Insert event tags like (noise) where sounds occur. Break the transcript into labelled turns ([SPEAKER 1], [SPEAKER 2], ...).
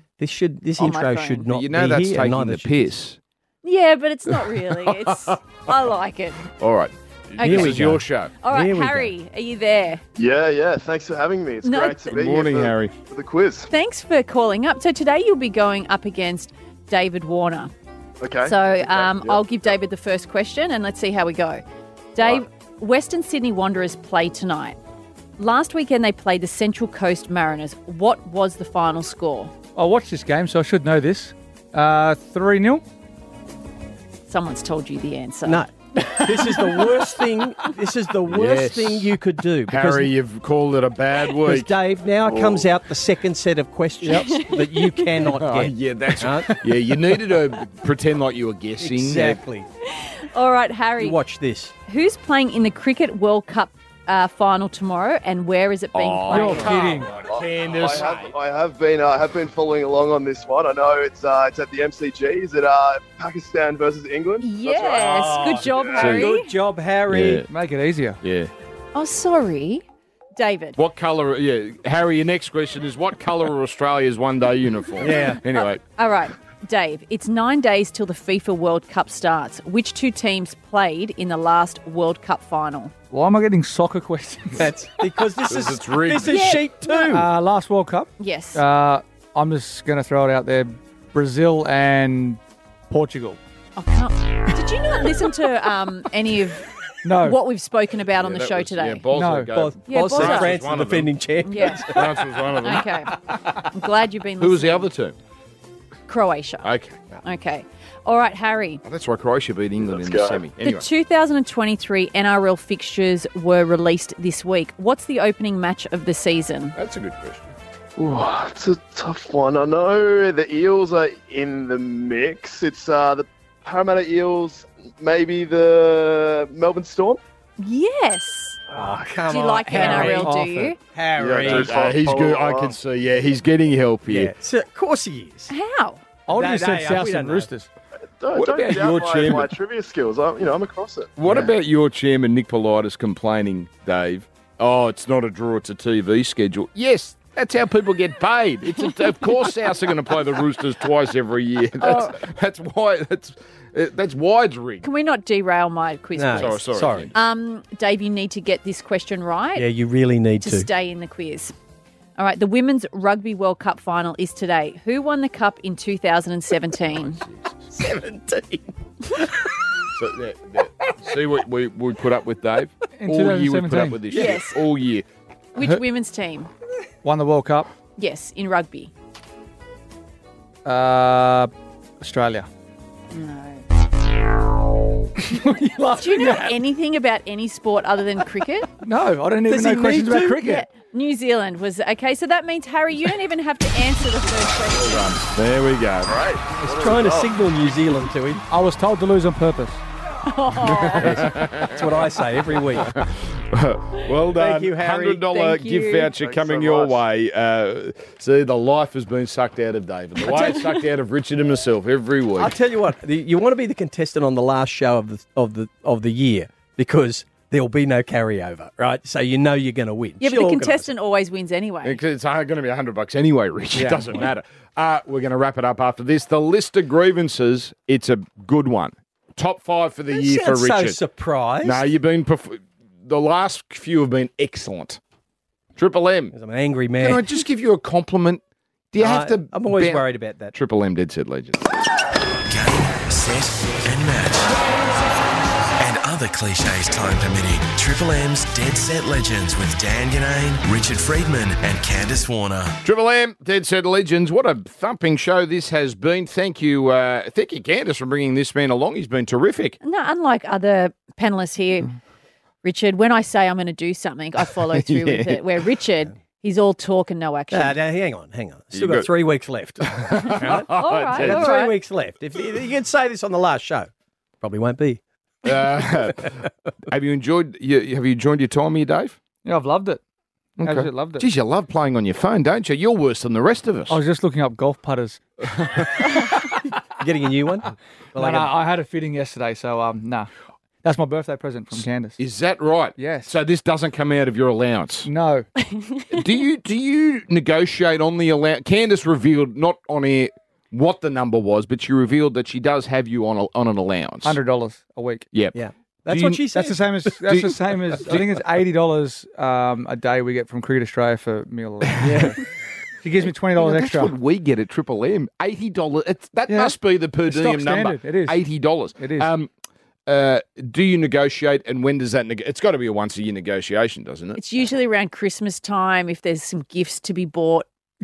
[SPEAKER 1] This should this
[SPEAKER 2] On my
[SPEAKER 1] intro
[SPEAKER 2] phone.
[SPEAKER 1] should
[SPEAKER 3] But
[SPEAKER 1] not
[SPEAKER 3] you know
[SPEAKER 1] be
[SPEAKER 3] that's
[SPEAKER 1] here, and
[SPEAKER 3] taking
[SPEAKER 1] neither
[SPEAKER 3] the
[SPEAKER 1] should
[SPEAKER 3] piss.
[SPEAKER 2] Yeah, but it's not really. It's (laughs) I like it.
[SPEAKER 3] All right,
[SPEAKER 2] Okay.
[SPEAKER 3] this
[SPEAKER 2] Here we
[SPEAKER 3] is
[SPEAKER 1] go.
[SPEAKER 3] your show.
[SPEAKER 2] All right,
[SPEAKER 1] Here we go.
[SPEAKER 2] Harry, are you there?
[SPEAKER 4] Yeah, yeah. Thanks for having me. It's
[SPEAKER 2] No,
[SPEAKER 4] great to
[SPEAKER 2] th-
[SPEAKER 4] be
[SPEAKER 3] Good morning,
[SPEAKER 4] here for,
[SPEAKER 3] Harry.
[SPEAKER 4] for the quiz.
[SPEAKER 2] Thanks for calling up. So today you'll be going up against David Warner.
[SPEAKER 4] Okay.
[SPEAKER 2] So
[SPEAKER 4] Okay,
[SPEAKER 2] um,
[SPEAKER 4] yeah.
[SPEAKER 2] I'll give David the first question and let's see how we go. Dave, Western Sydney Wanderers play tonight. Last weekend they played the Central Coast Mariners. What was the final score?
[SPEAKER 5] I watched this game, so I should know this. Uh, Three 0
[SPEAKER 2] Someone's told you the answer.
[SPEAKER 1] No. This is the worst thing. This is the worst
[SPEAKER 3] Yes.
[SPEAKER 1] thing you could do. Because,
[SPEAKER 3] Harry, you've called it a bad
[SPEAKER 1] because
[SPEAKER 3] week.
[SPEAKER 1] Dave, now comes oh. out the second set of questions that you cannot
[SPEAKER 3] Oh,
[SPEAKER 1] get.
[SPEAKER 3] yeah, that's
[SPEAKER 1] Huh?
[SPEAKER 3] yeah. You needed to pretend like you were guessing.
[SPEAKER 1] Exactly.
[SPEAKER 2] All right, Harry.
[SPEAKER 1] You watch this.
[SPEAKER 2] Who's playing in the Cricket World Cup uh, final tomorrow and where is it being
[SPEAKER 3] Oh,
[SPEAKER 2] played?
[SPEAKER 5] You're kidding.
[SPEAKER 3] Candice.
[SPEAKER 4] I have, I have been, uh, I have been following along on this one. I know it's, uh, it's at the MCG. Is it uh, Pakistan versus England?
[SPEAKER 2] Yes,
[SPEAKER 4] right.
[SPEAKER 2] good job,
[SPEAKER 4] yeah.
[SPEAKER 2] Harry.
[SPEAKER 1] Good job, Harry.
[SPEAKER 3] Yeah.
[SPEAKER 5] Make it easier.
[SPEAKER 3] Yeah.
[SPEAKER 2] Oh, sorry, David.
[SPEAKER 3] What colour? Yeah, Harry. Your next question is what colour are Australia's one-day uniform?
[SPEAKER 1] Yeah.
[SPEAKER 3] Anyway,
[SPEAKER 2] All right, Dave. It's nine days till the FIFA World Cup starts. Which two teams played in the last World Cup final?
[SPEAKER 5] Why am I getting soccer (laughs) questions?
[SPEAKER 1] That's because this is
[SPEAKER 3] it's rigged.
[SPEAKER 1] this is
[SPEAKER 2] Yeah,
[SPEAKER 1] sheet two.
[SPEAKER 5] uh, last World Cup.
[SPEAKER 2] Yes.
[SPEAKER 5] Uh, I'm just going to throw it out there: Brazil and Portugal.
[SPEAKER 2] I can't- Did you not listen to um, any of (laughs)
[SPEAKER 5] No.
[SPEAKER 2] what we've spoken about on the show
[SPEAKER 3] was-
[SPEAKER 2] today?
[SPEAKER 3] Yeah, Boz
[SPEAKER 5] No,
[SPEAKER 3] will go.
[SPEAKER 1] Both,
[SPEAKER 2] Yeah,
[SPEAKER 1] both
[SPEAKER 2] Boz
[SPEAKER 1] said
[SPEAKER 2] up.
[SPEAKER 1] France
[SPEAKER 3] One
[SPEAKER 1] the
[SPEAKER 3] of them.
[SPEAKER 1] defending champions.
[SPEAKER 2] Yeah. (laughs)
[SPEAKER 3] France was one of them.
[SPEAKER 2] Okay. I'm glad you've been
[SPEAKER 3] Who was the other two?
[SPEAKER 2] Croatia.
[SPEAKER 3] Okay.
[SPEAKER 2] Okay. All right, Harry.
[SPEAKER 3] Oh, that's why Croatia beat England
[SPEAKER 4] Let's
[SPEAKER 3] in the
[SPEAKER 4] go.
[SPEAKER 3] semi. Anyway,
[SPEAKER 2] The 2023 NRL fixtures were released this week. What's the opening match of the season?
[SPEAKER 3] that's a good question.
[SPEAKER 4] Ooh, it's a tough one. I know the Eels are in the mix. It's uh, the Parramatta Eels, maybe the Melbourne Storm.
[SPEAKER 2] Yes.
[SPEAKER 1] Oh, come
[SPEAKER 2] Do you
[SPEAKER 1] on,
[SPEAKER 2] like the
[SPEAKER 1] Harry.
[SPEAKER 2] NRL, do you?
[SPEAKER 5] it.
[SPEAKER 1] Harry.
[SPEAKER 4] Yeah, dude.
[SPEAKER 3] Uh, he's good. I can see. Yeah, he's getting help
[SPEAKER 1] Yeah,
[SPEAKER 3] here.
[SPEAKER 1] so, of course he is.
[SPEAKER 2] How?
[SPEAKER 5] I would
[SPEAKER 1] No,
[SPEAKER 5] have
[SPEAKER 1] no,
[SPEAKER 5] said
[SPEAKER 1] yeah,
[SPEAKER 5] South
[SPEAKER 1] we don't
[SPEAKER 5] and
[SPEAKER 1] know.
[SPEAKER 5] Roosters.
[SPEAKER 4] Don't,
[SPEAKER 3] What
[SPEAKER 4] don't
[SPEAKER 3] about
[SPEAKER 4] doubt
[SPEAKER 3] your
[SPEAKER 4] my,
[SPEAKER 3] chairman?
[SPEAKER 4] my trivia skills. I'm, you know, I'm across it.
[SPEAKER 3] What
[SPEAKER 4] Yeah.
[SPEAKER 3] about your chairman, Nick Politis, complaining, Dave? Oh, it's not a draw, it's a TV schedule. Yes, that's how people get paid. It's a, of course Souths are going to play the Roosters twice every year. That's, that's why that's that's wide's rigged.
[SPEAKER 2] Can we not derail my quiz,
[SPEAKER 1] No,
[SPEAKER 2] please?
[SPEAKER 3] Sorry, sorry.
[SPEAKER 2] Um, Dave, you need to get this question right
[SPEAKER 1] Yeah, you really need
[SPEAKER 2] to
[SPEAKER 1] to.
[SPEAKER 2] stay in the quiz. All right, the Women's Rugby World Cup final is today. Who won the cup in 2017? (laughs)
[SPEAKER 1] 17.
[SPEAKER 3] So, there, there. See what we, we put up with, Dave?
[SPEAKER 5] In
[SPEAKER 3] All year we put up with this
[SPEAKER 2] Yes.
[SPEAKER 3] shit. All year.
[SPEAKER 2] Which women's team?
[SPEAKER 5] Won the World Cup.
[SPEAKER 2] Yes, in rugby.
[SPEAKER 5] Uh, Australia.
[SPEAKER 2] No. (laughs) Do you know anything about any sport other than cricket? (laughs)
[SPEAKER 5] No, I don't even
[SPEAKER 1] Does
[SPEAKER 5] know questions about cricket.
[SPEAKER 2] Yeah, New Zealand was okay. So that means Harry, you don't even have to answer the first question.
[SPEAKER 3] There we go. Right.
[SPEAKER 1] He's trying to signal New Zealand to him.
[SPEAKER 5] I was told to lose on purpose. (laughs)
[SPEAKER 1] That's what I say every week. (laughs)
[SPEAKER 3] well done.
[SPEAKER 1] Thank you, Harry.
[SPEAKER 3] $100
[SPEAKER 2] Thank
[SPEAKER 3] gift
[SPEAKER 2] you.
[SPEAKER 3] voucher
[SPEAKER 6] Thanks
[SPEAKER 3] coming
[SPEAKER 6] so
[SPEAKER 3] your
[SPEAKER 6] much.
[SPEAKER 3] way. Uh, see, the life has been sucked out of David. The (laughs) way it's sucked out of Richard and myself every week.
[SPEAKER 1] I'll tell you what, the, you want to be the contestant on the last show of the of the of the year because there'll be no carryover, right? So you know you're going to win.
[SPEAKER 2] Yeah, but the
[SPEAKER 1] organise
[SPEAKER 2] contestant always wins anyway.
[SPEAKER 3] Because it's going to be 100 bucks anyway, Rich. It doesn't matter. Uh, we're going to wrap it up after this. The list of grievances, it's a good one. Top five for the
[SPEAKER 1] it.
[SPEAKER 3] year for
[SPEAKER 1] Sounds so
[SPEAKER 3] Richard.
[SPEAKER 1] surprised.
[SPEAKER 3] no, you've been. Perf- the last few have been excellent. Triple M.
[SPEAKER 1] I'm an angry man.
[SPEAKER 3] Can I just give you a compliment? Do you have
[SPEAKER 1] Uh,
[SPEAKER 3] to?
[SPEAKER 1] I'm always
[SPEAKER 3] boun-
[SPEAKER 1] worried about that.
[SPEAKER 3] Triple M dead set legend.
[SPEAKER 7] Game, set, and match. And other cliches time permitting. Triple M's Dead Set Legends with Dan Ginnane, Richard Freedman, and Candice Warner.
[SPEAKER 3] Triple M, Dead Set Legends. What a thumping show this has been. Thank you, uh, thank you, Candice, for bringing this man along. He's been terrific.
[SPEAKER 2] No, unlike other panelists here, Richard, when I say I'm going to do something, I follow (laughs) through with it. Where Richard, he's all talk and no action.
[SPEAKER 1] Now, hang on, hang on. Still
[SPEAKER 3] You
[SPEAKER 1] got
[SPEAKER 3] got-
[SPEAKER 1] three weeks left. (laughs)
[SPEAKER 2] all right,
[SPEAKER 3] Dead (laughs)
[SPEAKER 2] all
[SPEAKER 1] three
[SPEAKER 2] right.
[SPEAKER 1] weeks left. If you, you can say this on the last show, probably won't be.
[SPEAKER 3] Uh, have you enjoyed? You, have you enjoyed your time here, Dave?
[SPEAKER 5] Yeah, I've loved it. Absolutely loved it.
[SPEAKER 3] Geez, you love playing on your phone, don't you? You're worse than the rest of us.
[SPEAKER 5] I was just looking up golf putters.
[SPEAKER 1] Getting a new one?
[SPEAKER 5] No,
[SPEAKER 1] Well,
[SPEAKER 5] no,
[SPEAKER 1] like a-
[SPEAKER 5] I had a fitting yesterday, so um, nah. That's my birthday present from Candice.
[SPEAKER 3] Is that right?
[SPEAKER 5] Yes.
[SPEAKER 3] So this doesn't come out of your allowance.
[SPEAKER 5] No, (laughs)
[SPEAKER 3] do you do you negotiate on the allowance? Candice revealed not on air what the number was, but she revealed that she does have you on a, on an allowance.
[SPEAKER 5] hundred dollars a week.
[SPEAKER 3] Yep.
[SPEAKER 1] yeah. That's
[SPEAKER 3] Do
[SPEAKER 1] what she said.
[SPEAKER 5] That's the same as (laughs) that's the same as I think it's eighty dollars um, a day we get from Cricket Australia for meal allowance. (laughs) Yeah. She gives me twenty dollars
[SPEAKER 3] That's
[SPEAKER 5] extra.
[SPEAKER 3] what we get at Triple M. Eighty dollars. That
[SPEAKER 5] Yeah.
[SPEAKER 3] must be the per
[SPEAKER 5] It's
[SPEAKER 3] diem
[SPEAKER 5] stock
[SPEAKER 3] number.
[SPEAKER 5] standard. It is.
[SPEAKER 3] eighty dollars.
[SPEAKER 5] It is.
[SPEAKER 3] Um, uh, do you negotiate, and when does that? Neg- it's got to be a once a year negotiation, doesn't it?
[SPEAKER 2] It's usually around Christmas time if there's some gifts to be bought.